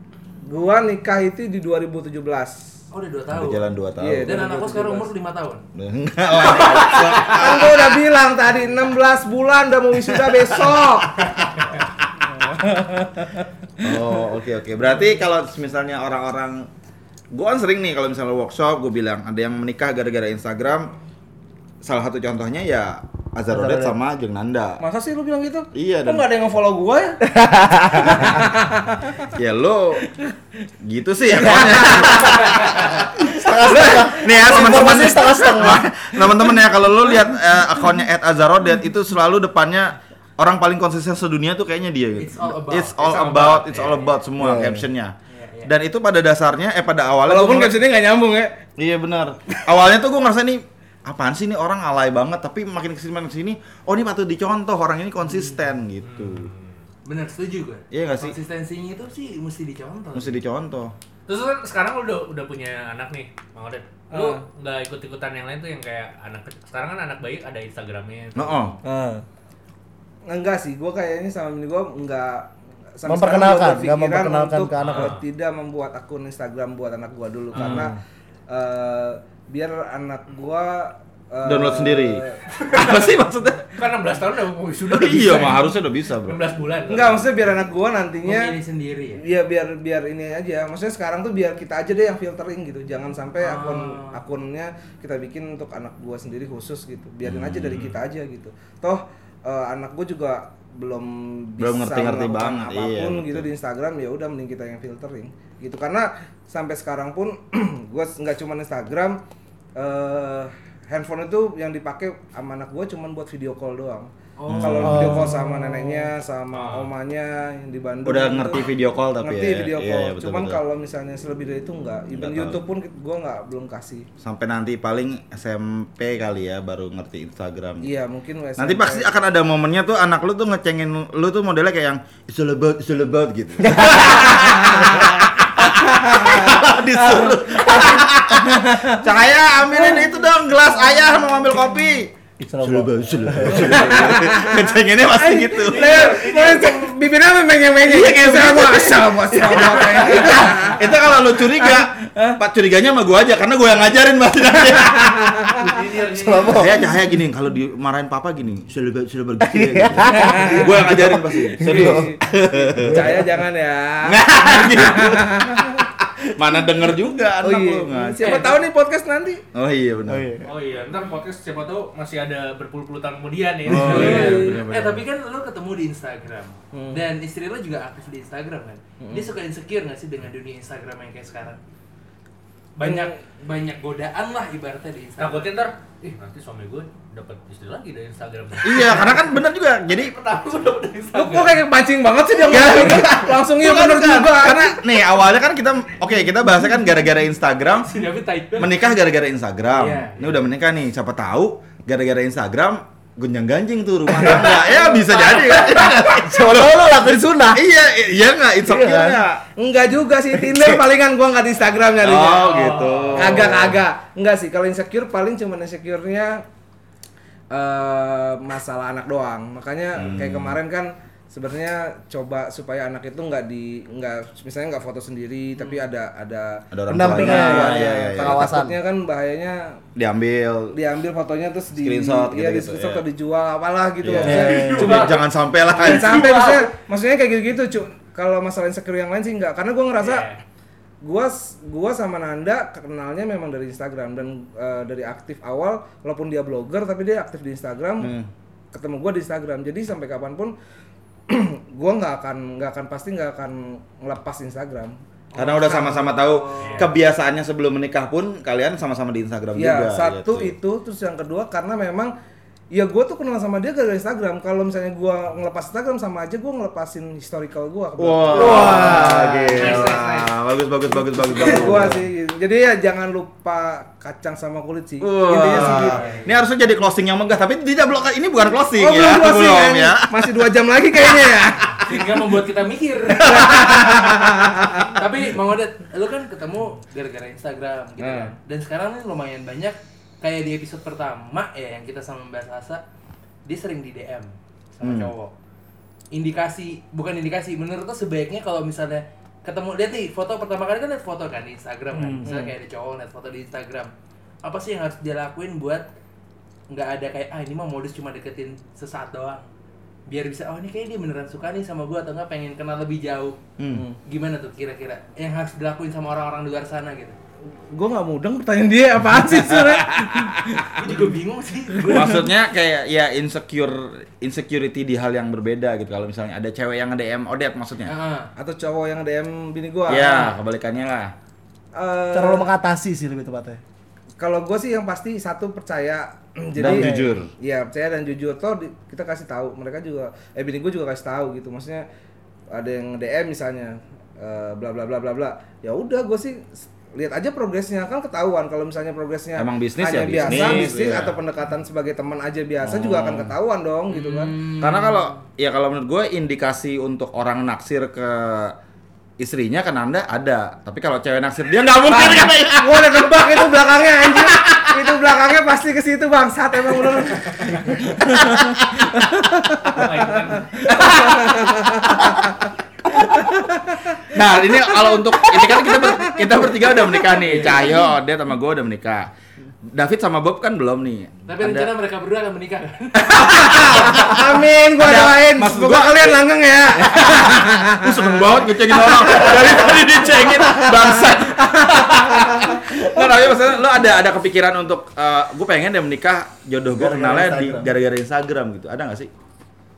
Gua nikah itu di 2017. Oh, udah 2 tahun. udah jalan 2 tahun Iya. Dan anak lu sekarang umur 5 tahun. enggak lah Kan gua udah bilang tadi 16 bulan udah mau wisuda besok. oh oke oke berarti kalau misalnya orang-orang gue kan sering nih kalau misalnya workshop gue bilang ada yang menikah gara-gara Instagram salah satu contohnya ya Azhar Odet sama Jeng Nanda Masa sih lu bilang gitu? Iya, Kok dan- nggak ada yang nge-follow gua ya? ya lo gitu sih ya pokoknya setengah nih ya teman-teman Informasi setengah-setengah. teman-teman ya kalau lo lihat eh, akunnya Ed Azarodet itu selalu depannya orang paling konsisten sedunia tuh kayaknya dia gitu. It's all about. It's all It's all about, about. it's Iya, all iya. about semua Iya, iya. captionnya. Iya, iya. Dan itu pada dasarnya eh pada awalnya Walaupun gua- captionnya nggak nyambung ya. Iya benar. Awalnya tuh gue ngerasa nih apaan sih ini orang alay banget tapi makin kesini makin kesini oh ini patut dicontoh orang ini konsisten gitu Bener setuju gue. Iya nggak sih? Konsistensinya itu sih mesti dicontoh. mesti dicontoh Terus kan sekarang lu udah udah punya anak nih, Bang Odin. Ah. Lu nggak ikut-ikutan yang lain tuh yang kayak anak kecil. Sekarang kan anak bayi ada Instagramnya. no oh. Ah. Enggak sih, gue kayaknya sama ini gue enggak sampai Memperkenalkan, sekarang gua enggak berpikiran memperkenalkan untuk, ke anak eh, lo. tidak membuat akun Instagram buat anak gue dulu karena Hmm. eh, biar anak eh, gue download sendiri apa sih maksudnya Kan 16 tahun udah mau sudah iya mah harusnya udah bisa bro 16 bulan. Enggak, maksudnya biar anak gue nantinya Memilih sendiri ya. Iya biar biar ini aja. Maksudnya sekarang tuh biar kita aja deh yang filtering gitu. Jangan sampai Ah. akun akunnya kita bikin untuk anak gua sendiri khusus gitu. Biarin aja Hmm. dari kita aja gitu. Toh eh, anak gua juga belum bisa Belum ngerti-ngerti melakukan banget, iya, apapun gitu betul. di Instagram ya udah mending kita yang filtering gitu karena sampai sekarang pun gua nggak cuman Instagram eh handphone itu yang dipakai sama anak gua cuman buat video call doang Oh. kalau video call sama Ah. neneknya sama omanya yang di Bandung udah itu- ngerti video call tapi ngerti ya video Iya, call. iya, betul, Cuman betul. kalau misalnya selebih dari itu enggak. Even Enggak YouTube pun gue nggak belum kasih. sampai nanti paling SMP kali ya baru ngerti Instagram gitu. Iya mungkin WSM. Nanti pasti akan ada momennya tuh anak lu tuh ngecengin lu tuh modelnya kayak yang it's all about, it's all about gitu. Disuruh. Cahaya ambilin itu dong gelas ayah mau ambil kopi. It's all about, it's all about, it's all about. Ngecenginnya pasti gitu. bibirnya menyeng-menyeng. Iya kayak sama sama gitu sama. itu kalau lu curiga, Pak curiganya sama gua aja karena gua yang ngajarin pasti nanti. Iya, Selama Saya cahaya gini kalau dimarahin papa gini, it's all about, it's all about gitu. ya, gitu. Gua yang ngajarin pasti. Serius. Cahaya jangan ya. Mana denger juga Oh anak iya. lu ngaco. Siapa tahu nih podcast nanti. Oh iya benar. Oh iya. Oh iya, ntar podcast siapa tahu masih ada berpuluh-puluh tahun kemudian ya. Oh, iya, Hmm. Eh tapi kan lo ketemu di Instagram dan istri lo juga aktif di Instagram kan. Dia suka insecure nggak sih dengan dunia Instagram yang kayak sekarang? Hmm. Banyak banyak godaan lah ibaratnya di Instagram. Takutnya ntar, ih nanti suami gue dapat istri lagi dari Instagram. Iya, karena kan benar juga. Jadi Pertama gue dapet dari Lu Instagram. kok kayak pancing banget sih dia ngomong. Langsung iya Bukan, bener bukan. juga. kan? Karena nih awalnya kan kita oke, kita bahasnya kan gara-gara Instagram, Si David tai banget. menikah gara-gara Instagram. Iya. Ini udah menikah nih, siapa tahu gara-gara Instagram gonjang-ganjing tuh rumah tangga. ya bisa jadi kan. Coba lu lakuin sunnah. iya, i- iya enggak insecure-nya. Enggak juga sih Tinder palingan gua nggak di Instagram nyarinya. Oh, gitu. ya. Agak agak. Enggak sih kalau insecure paling cuma insecure-nya eh masalah anak doang. Makanya Hmm. kayak kemarin kan sebenarnya coba supaya anak itu nggak di nggak misalnya nggak foto sendiri tapi ada ada Ada orang Pendam, tuanya. pendam. Iya, iya, iya. Karena Pengawasan. takutnya kan bahayanya Diambil. diambil fotonya terus di Screenshot iya, di gitu-gitu, screenshot iya. atau dijual apalah gitu Iya. loh. Maksudnya, Cuma jangan sampai lah. Jangan sampai maksudnya maksudnya kayak gitu-gitu cu kalau masalah insecure yang lain sih enggak karena gue ngerasa Iya. gua s- gua sama Nanda kenalnya memang dari Instagram dan eh, dari aktif awal walaupun dia blogger tapi dia aktif di Instagram Hmm. ketemu gua di Instagram jadi sampai kapanpun gua nggak akan nggak akan pasti nggak akan ngelepas Instagram Karena udah sama-sama tahu Iya. kebiasaannya sebelum menikah pun kalian sama-sama di Instagram juga. ya gitu. satu itu terus yang kedua karena memang ya gua tuh kenal sama dia gara-gara Instagram kalau misalnya gua ngelepas Instagram sama aja gua ngelepasin historical gua ke belakang. Wah, gila. Bagus bagus bagus bagus bagus. gua sih gitu. jadi ya jangan lupa kacang sama kulit sih gitu. Wah. intinya segitu Ini harusnya jadi closing yang megah, tapi tidak blok. Ini bukan closing oh ya. belum closing Belum kan? ya. masih dua jam lagi kayaknya ya sehingga membuat kita mikir. Tapi Mang Odet, lu kan ketemu gara-gara Instagram gitu kan. Dan sekarang nih lumayan banyak kayak di episode pertama ya yang kita sama Mbak Sasa, dia sering di DM sama cowok. Indikasi, bukan indikasi, menurut tuh sebaiknya kalau misalnya ketemu lihat nih foto pertama kali kan lihat foto kan di Instagram kan. Misalnya kayak ada cowok lihat foto di Instagram. Apa sih yang harus dia lakuin buat nggak ada kayak ah ini mah modus cuma deketin sesaat doang biar bisa oh ini kayaknya dia beneran suka nih sama gua atau nggak pengen kenal lebih jauh gimana tuh kira-kira yang harus dilakuin sama orang-orang di luar sana gitu gua nggak mudeng pertanyaan dia apaan sih sebenernya gue juga bingung sih gua Maksudnya kayak ya insecure insecurity di hal yang berbeda gitu. Kalau misalnya ada cewek yang DM Odet maksudnya. Heeh. atau cowok yang DM bini gua Ya, kebalikannya lah. Eh, Cara lu mengatasi sih lebih tepatnya. kalau gua sih yang pasti satu percaya Dan jujur. Iya, percaya dan jujur. Toh di- kita kasih tahu, mereka juga eh bini gue juga kasih tahu gitu. Maksudnya ada yang DM misalnya eh, bla bla bla bla bla. Ya udah gue sih s- lihat aja progresnya kan ketahuan kalau misalnya progresnya Emang bisnis hanya ya biasa bisnis, bisnis iya. Oh. atau pendekatan sebagai teman aja biasa juga akan ketahuan dong gitu kan. Karena kalau ya kalau menurut gue indikasi untuk orang naksir ke istrinya kan anda ada, tapi kalau cewek naksir dia nggak mungkin kan? Gua udah nebak itu belakangnya anjir. itu belakangnya pasti ke situ bangsat emang bener. Nah, itu kan Nah ini kalau untuk ini kan kita ber- kita bertiga udah menikah nih, Cahyo, Odet sama gue udah menikah. David sama Bob kan belum nih. Tapi Ada- rencana mereka berdua akan menikah kan? Amin, gua Ada- doain. maksud Semoga gua- kalian langgeng ya. Lu seneng banget ngecengin orang dari tadi dicengin bangsat. Nggak, tapi maksudnya lu ada ada kepikiran untuk eh, gue pengen deh menikah jodoh gue Gara-gara kenalnya di Instagram. gara-gara Instagram gitu. Ada nggak sih?